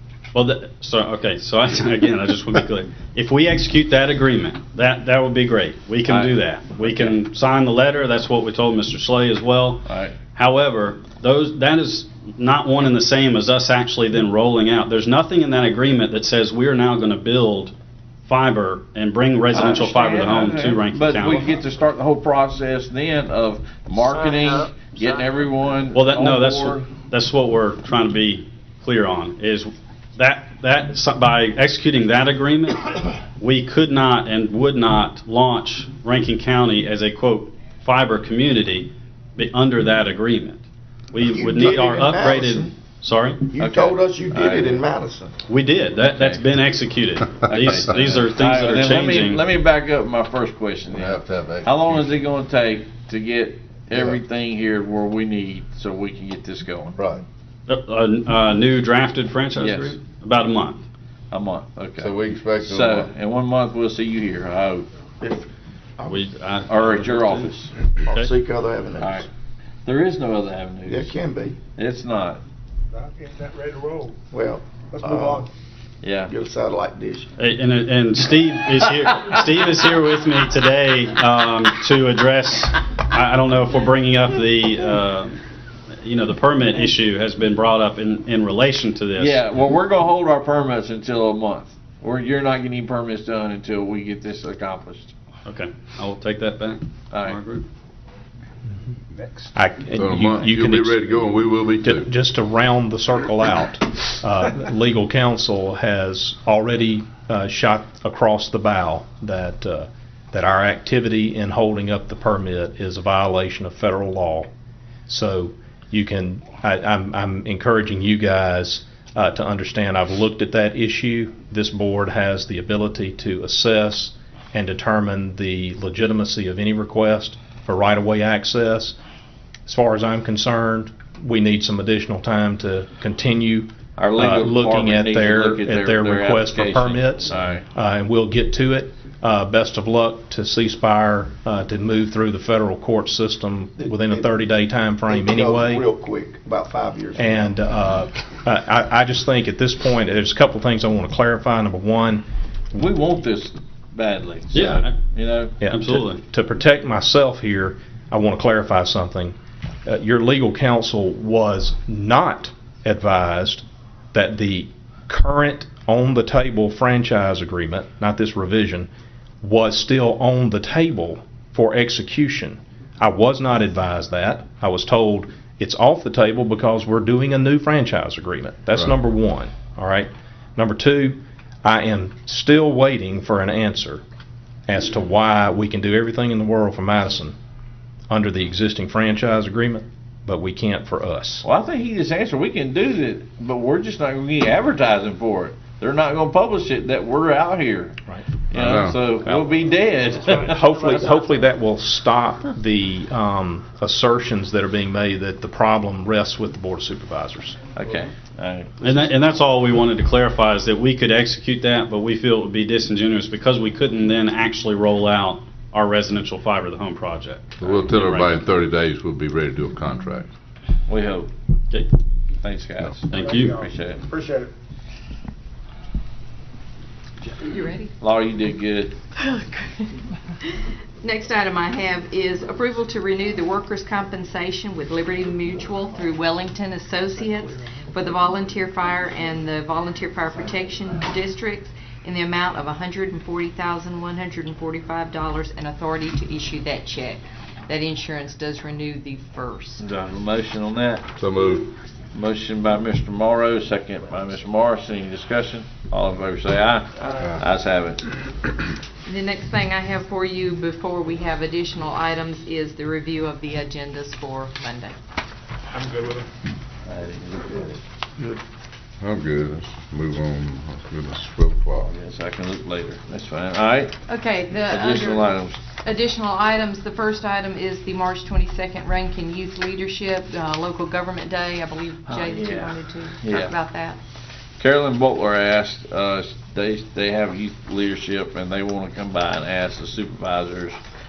Well, that, so, okay, so I, again, I just want to be clear. If we execute that agreement, that, that would be great. We can do that. We can sign the letter, that's what we told Mr. Slay as well. Alright. However, those, that is not one and the same as us actually then rolling out. There's nothing in that agreement that says we're now going to build fiber and bring residential fiber to home to Rankin But we County. get to start the whole process then of marketing, up, getting sign up. everyone Well, that, no, on that's, board. that's what we're trying to be clear on, is that, that, so- by executing that agreement, we could not and would not launch Rankin County as a quote fiber community be- under that agreement. We You would did need it our in upgraded, Madison. sorry? You Okay. told us you did it in Madison. We did, that, that's been executed. These, Okay. these are things Alright, that are then let me- changing. Let me back up my first question then. We have to have How long is it gonna take to get everything here where we need, so we can get this going? Right, A, a- a new drafted franchise Yes. agreement, about a month. A month, okay. so we expect it in a So, month. in one month, we'll see you here, I hope, We, I. or at your office. Or Okay. seek other Alright. avenues. There is no other avenue. There can be. It's not, Isn't that ready to roll? Well, Let's move uh, on. yeah. get a satellite dish. Hey, Uh, And, and Steve is here, Steve is here with me today um, to address, I I don't know if we're bringing up the, uh, you know, the permit issue has been brought up in, in relation to this. Yeah, well, we're gonna hold our permits until a month. We're, you're not getting permits done until we get this accomplished. Okay, I will take that back. All right. Margaret. I, So in a you- month, you you'll can, be ex- ready to go, and we will be ju- too. just to round the circle out, uh, legal counsel has already uh, shot across the bow that, uh, that our activity in holding up the permit is a violation of federal law. So you can, I, I'm, I'm encouraging you guys uh, to understand, I've looked at that issue. This board has the ability to assess and determine the legitimacy of any request for right-of-way access. As far as I'm concerned, we need some additional time to continue Our uh, legal looking department at needs to their, look at at their- their their request for application. permits. Alright. Uh, And we'll get to it. Uh, Best of luck to ceasefire, uh, to move through the federal court system within a 30-day timeframe It goes anyway. Real quick, about five years. And uh, I I just think at this point, there's a couple things I want to clarify. Number one, We want this badly, so, Yeah. you know? yeah, to- Absolutely. To protect myself here, I want to clarify something. Uh, Your legal counsel was not advised that the current on-the-table franchise agreement, not this revision, was still on the table for execution. I was not advised that. I was told it's off the table because we're doing a new franchise agreement. That's number one, all right? Number two, I am still waiting for an answer as to why we can do everything in the world for Madison under the existing franchise agreement, but we can't for us. Well, I think he just answered, we can do it, but we're just not gonna get advertising for it. They're not gonna publish it that we're out here, Right. you know, so know. we'll be dead. Hopefully, hopefully that will stop the um, assertions that are being made that the problem rests with the Board of Supervisors. Okay, alright. And that, and that's all we wanted to clarify is that we could execute that, but we feel it would be disingenuous because we couldn't then actually roll out our residential fiber to the home project. We'll tell everybody in thirty days, we'll be ready to do a contract. We hope. Okay, Thanks, guys. Thank you. Appreciate it. Appreciate it. You ready? Laura, you did good. Next item I have is approval to renew the workers' compensation with Liberty Mutual through Wellington Associates for the volunteer fire and the volunteer fire protection districts in the amount of $140,145 and authority to issue that check. That insurance does renew the first. Do I have a motion on that? So move. Motion by Mr. Morrow, second by Mr. Morris. Any discussion? All in favor say aye. Aye. Ayes have it. The next thing I have for you before we have additional items is the review of the agendas for Monday. I'm good with it. I'm good, let's move on, let's do this swift walk. Yes, I can look later. That's fine. All right. Okay, the. under- Additional items. additional items. The first item is the March 22nd Rankin Youth Leadership uh, Local Government Day. I believe Oh, Jay, that you yeah. wanted to Yeah. talk about that. Carolyn Butler asked, uh, they, they have youth leadership and they want to come by and ask the supervisors